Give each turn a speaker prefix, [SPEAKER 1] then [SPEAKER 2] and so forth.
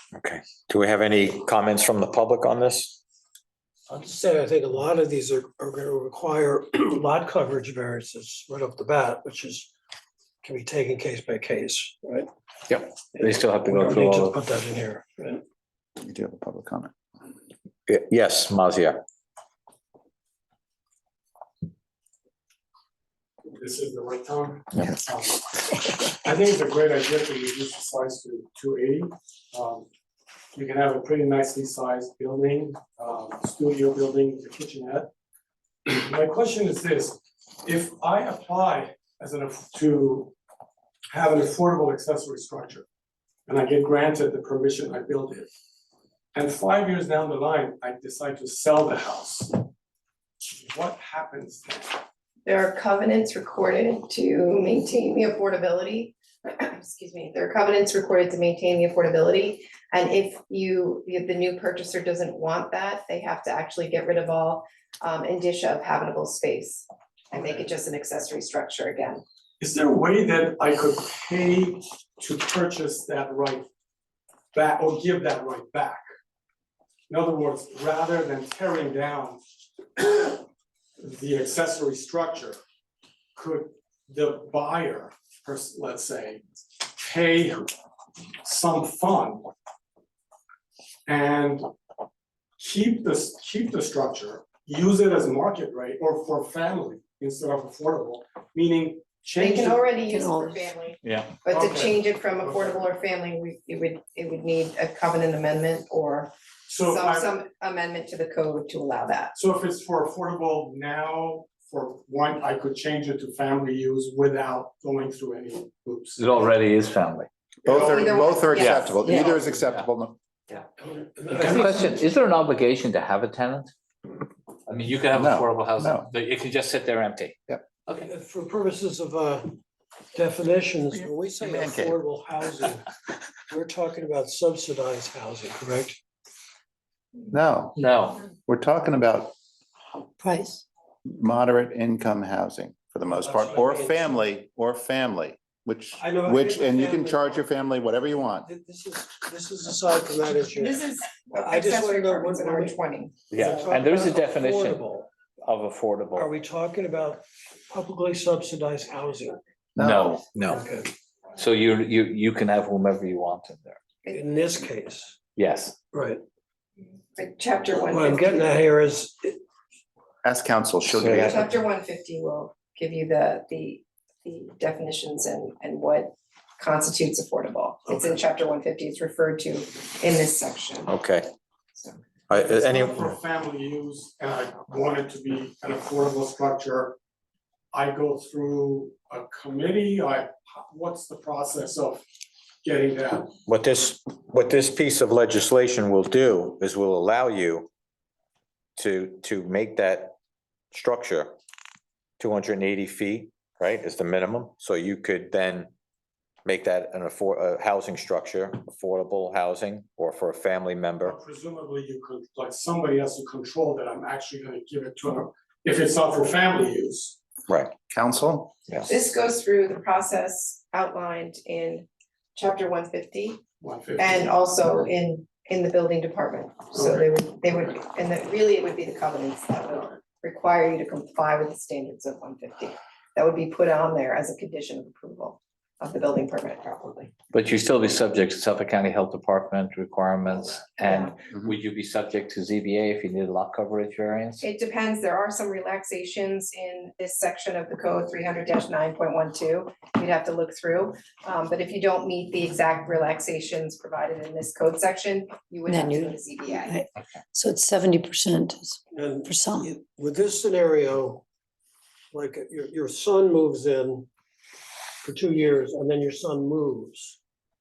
[SPEAKER 1] Okay, do we have any comments from the public on this?
[SPEAKER 2] I'll just say, I think a lot of these are, are gonna require lot coverage variances right off the bat, which is, can be taken case by case, right?
[SPEAKER 3] Yep, they still have to
[SPEAKER 2] We
[SPEAKER 3] go
[SPEAKER 2] don't
[SPEAKER 3] through
[SPEAKER 2] need to
[SPEAKER 3] all of-
[SPEAKER 2] Put that in here, right?
[SPEAKER 4] We do have a public comment.
[SPEAKER 1] Y- Yes, Mazia,
[SPEAKER 5] this is the right time.
[SPEAKER 4] Yes.
[SPEAKER 5] Um, I think it's a great idea to reduce the size to two eighty. Um, you can have a pretty nicely sized building, um, studio building, the kitchenette. My question is this, if I apply as an, aff- to have an affordable accessory structure, and I get granted the permission, I build it. And five years down the line, I decide to sell the house. What happens then?
[SPEAKER 6] There are covenants recorded to maintain the affordability. Excuse me, there are covenants recorded to maintain the affordability. And if you, if the new purchaser doesn't want that, they have to actually get rid of all um indicia of habitable space. And make it just an accessory structure again.
[SPEAKER 5] Is there a way that I could pay to purchase that right back or give that right back? In other words, rather than tearing down the accessory structure, could the buyer, pers- let's say, pay some fund and keep this, keep the structure, use it as market rate or for family instead of affordable, meaning
[SPEAKER 6] They
[SPEAKER 5] change
[SPEAKER 6] can
[SPEAKER 5] the
[SPEAKER 6] already use it for family.
[SPEAKER 3] Yeah.
[SPEAKER 6] But to
[SPEAKER 5] Okay.
[SPEAKER 6] change it from affordable or family, we, it would, it would need a covenant amendment or
[SPEAKER 5] So
[SPEAKER 6] some,
[SPEAKER 5] I,
[SPEAKER 6] some amendment to the code to allow that.
[SPEAKER 5] so if it's for affordable now, for one, I could change it to family use without going through any hoops.
[SPEAKER 3] It already is family.
[SPEAKER 4] Both are,
[SPEAKER 6] Either
[SPEAKER 4] both
[SPEAKER 6] one,
[SPEAKER 4] are
[SPEAKER 6] yeah.
[SPEAKER 4] acceptable.
[SPEAKER 6] Yeah.
[SPEAKER 4] Either is acceptable.
[SPEAKER 3] Good question, is there an obligation to have a tenant? I mean, you could have
[SPEAKER 4] No,
[SPEAKER 3] affordable housing,
[SPEAKER 4] no.
[SPEAKER 3] but it could just sit there empty.
[SPEAKER 2] Okay, For purposes of uh, definitions, when we say
[SPEAKER 4] Man cave.
[SPEAKER 2] affordable housing, we're talking about subsidized housing, correct?
[SPEAKER 4] No,
[SPEAKER 3] No,
[SPEAKER 4] we're talking about
[SPEAKER 7] price.
[SPEAKER 4] moderate income housing for the most part,
[SPEAKER 2] That's what
[SPEAKER 4] or
[SPEAKER 2] I mean.
[SPEAKER 4] family, or family, which,
[SPEAKER 2] I know, I
[SPEAKER 4] which,
[SPEAKER 2] think
[SPEAKER 4] and you can
[SPEAKER 2] family-
[SPEAKER 4] charge your family whatever you want.
[SPEAKER 2] Th- This is, this is aside from that issue.
[SPEAKER 6] This is
[SPEAKER 2] I just
[SPEAKER 6] accessory
[SPEAKER 2] wanna know
[SPEAKER 6] apartments in
[SPEAKER 2] what-
[SPEAKER 6] R twenty.
[SPEAKER 3] yeah,
[SPEAKER 2] We're
[SPEAKER 3] and there is a
[SPEAKER 2] talking about
[SPEAKER 3] definition
[SPEAKER 2] affordable.
[SPEAKER 3] of
[SPEAKER 2] Are
[SPEAKER 3] affordable.
[SPEAKER 2] we talking about publicly subsidized housing?
[SPEAKER 3] No,
[SPEAKER 1] no,
[SPEAKER 2] Okay,
[SPEAKER 3] so you, you, you can have whomever you want in there,
[SPEAKER 2] in this case,
[SPEAKER 3] yes.
[SPEAKER 2] right.
[SPEAKER 6] Like chapter one
[SPEAKER 2] What I'm getting
[SPEAKER 6] fifty,
[SPEAKER 2] at here is,
[SPEAKER 4] Ask council, she'll
[SPEAKER 3] So
[SPEAKER 4] give you.
[SPEAKER 3] that-
[SPEAKER 6] chapter one fifty will give you the, the, the definitions and, and what constitutes affordable. It's in chapter one fifty, it's referred to in this section.
[SPEAKER 1] okay.
[SPEAKER 6] So-
[SPEAKER 1] I- uh,
[SPEAKER 5] If it's
[SPEAKER 1] Any,
[SPEAKER 5] not For family use, and I want it to be an affordable structure, I go through a committee, I, what's the process of getting that?
[SPEAKER 1] what this, what this piece of legislation will do is will allow you to, to make that structure two hundred and eighty feet, right, is the minimum, so you could then make that an afford, a housing structure, affordable housing, or for a family member.
[SPEAKER 5] Presumably you could, like, somebody has to control that I'm actually gonna give it to them, if it's not for family use.
[SPEAKER 4] Council,
[SPEAKER 6] This goes through the process outlined in chapter one fifty.
[SPEAKER 5] One fifty.
[SPEAKER 6] And also in, in the building department, so they would, they would, and that really it would be the covenants that would require you to comply with the standards of one fifty. That would be put on there as a condition of approval of the building permit probably.
[SPEAKER 3] But you'd still be subject to Suffolk County Health Department requirements, and
[SPEAKER 4] Mhm.
[SPEAKER 3] would you be subject to ZBA if you needed lot coverage variance?
[SPEAKER 6] It depends, there are some relaxations in this section of the code, three hundred nine point one two, you'd have to look through. Um, but if you don't meet the exact relaxations provided in this code section, you would have
[SPEAKER 7] Then
[SPEAKER 6] to
[SPEAKER 7] you-
[SPEAKER 6] go to ZBA.
[SPEAKER 7] Right. So it's seventy percent
[SPEAKER 2] and
[SPEAKER 7] for some.
[SPEAKER 2] with this scenario, like your, your son moves in for two years and then your son moves,